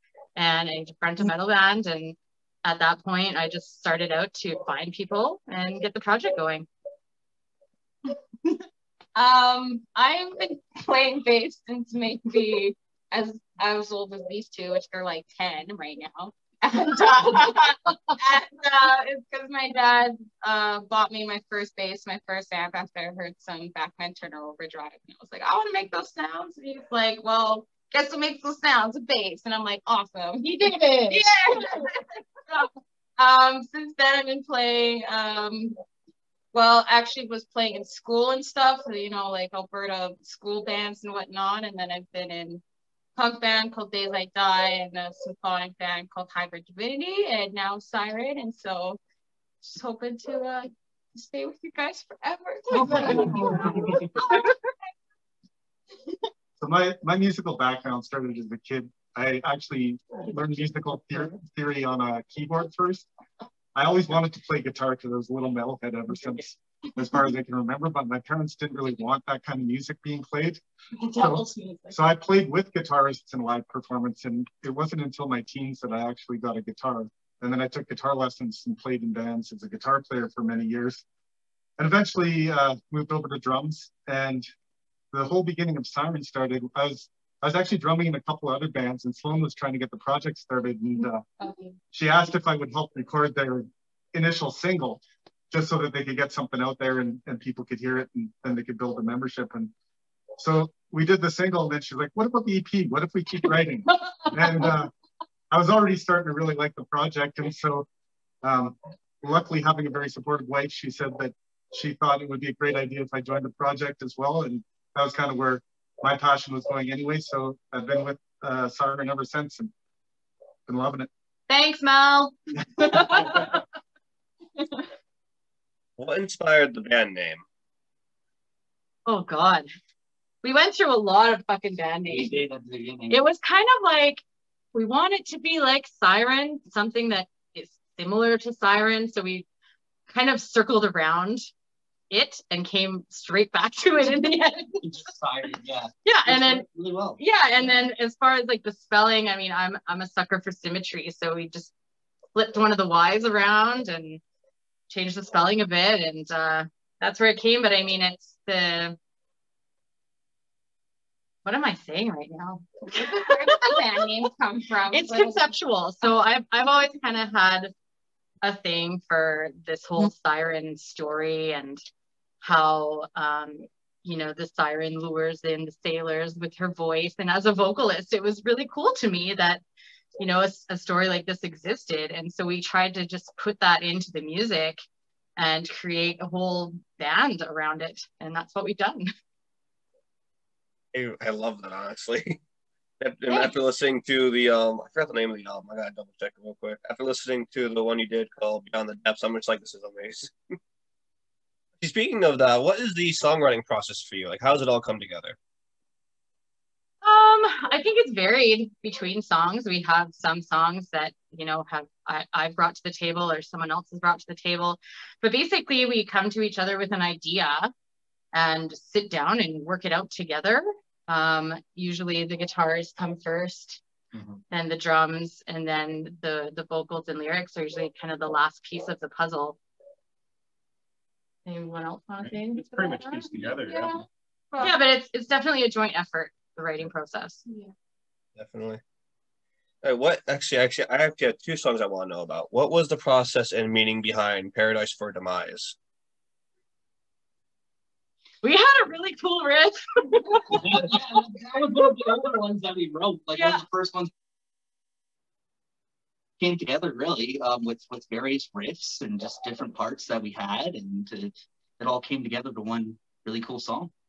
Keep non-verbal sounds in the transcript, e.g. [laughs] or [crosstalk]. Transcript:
and I need to front a metal band. And at that point, I just started out to find people and get the project going. [laughs] Um, I've been playing bass since maybe as I was old as these two, which they're like 10 right now. [laughs] And, uh, [laughs] and uh, it's because my dad uh, bought me my first bass, my first amp after I heard some Bachman Turner Overdrive. And I was like, I want to make those sounds. And he's like, well, guess what makes those sounds? A bass. And I'm like, awesome. He did it. Yeah. So, um, since then I've been playing. Um, well, actually was playing in school and stuff. You know, like Alberta school bands and whatnot. And then I've been in punk band called Days I Die and a symphonic band called Hybrid Divinity, and now Siren. And so, just hoping to uh, stay with you guys forever. [laughs] So my, my musical background started as a kid. I actually learned musical theory, on a keyboard first. I always wanted to play guitar because I was a little metalhead ever since as far as I can remember, but my parents didn't really want that kind of music being played. Music. So I played with guitarists in live performance, and it wasn't until my teens that I actually got a guitar. And then I took guitar lessons and played in bands as a guitar player for many years. And eventually uh, moved over to drums. And the whole beginning of Siren started. I was I was actually drumming in a couple other bands, and Sloan was trying to get the project started. And uh, Okay. she asked if I would help record their initial single, just so that they could get something out there and, and people could hear it, and then they could build a membership. And so we did the single, and then she's like, "What about the EP? What if we keep writing?" [laughs] and uh, I was already starting to really like the project, and so um, luckily having a very supportive wife, she said that she thought it would be a great idea if I joined the project as well, and that was kind of where my passion was going anyway. So I've been with uh, Siren ever since, and been loving it. Thanks, Mel. [laughs] What inspired the band name? oh God. We went through a lot of fucking band We names. did at the beginning. It was kind of like we want it to be like Siren, something that is similar to Siren. So we kind of circled around it and came straight back to it in the [laughs] end. Just yeah. Yeah, and then really well. yeah, and then as far as like the spelling, I mean, I'm I'm a sucker for symmetry, so we just flipped one of the Y's around and changed the spelling a bit, and uh, that's where it came. But I mean, it's the what am I saying right now? Where did the band name come from? It's What is- conceptual. So I've I've always kind of had a thing for this whole siren story and how um you know the siren lures in the sailors with her voice and as a vocalist it was really cool to me that you know a, a story like this existed and so we tried to just put that into the music and create a whole band around it and that's what we've done [laughs] I, love that honestly. [laughs] And and after listening to the um, I forgot the name of the album. I gotta double check it real quick. After listening to the one you did called Beyond the Depths, I'm just like, this is amazing. [laughs] Speaking of that, what is the songwriting process for you? Like, how does it all come together? Um, I think it's varied between songs. We have some songs that, you know, have I, I've brought to the table or someone else has brought to the table. But basically we come to each other with an idea and sit down and work it out together. Um, usually the guitars come first, Mhm. then the drums, and then the the vocals and lyrics are usually kind of the last piece of the puzzle. Anyone else want to say? anything It's pretty much that? pieced together. Yeah. Yeah. Well, Yeah, but it's it's definitely a joint effort, the writing process. Yeah. Definitely. All right, what actually, actually, I actually have two songs I want to know about. What was the process and meaning behind Paradise for Demise? We had a really cool riff. [laughs] that was one of the older ones that we wrote. Like one of the first ones came together really um, with with various riffs and just different parts that we had, and it, it all came together to one really cool song.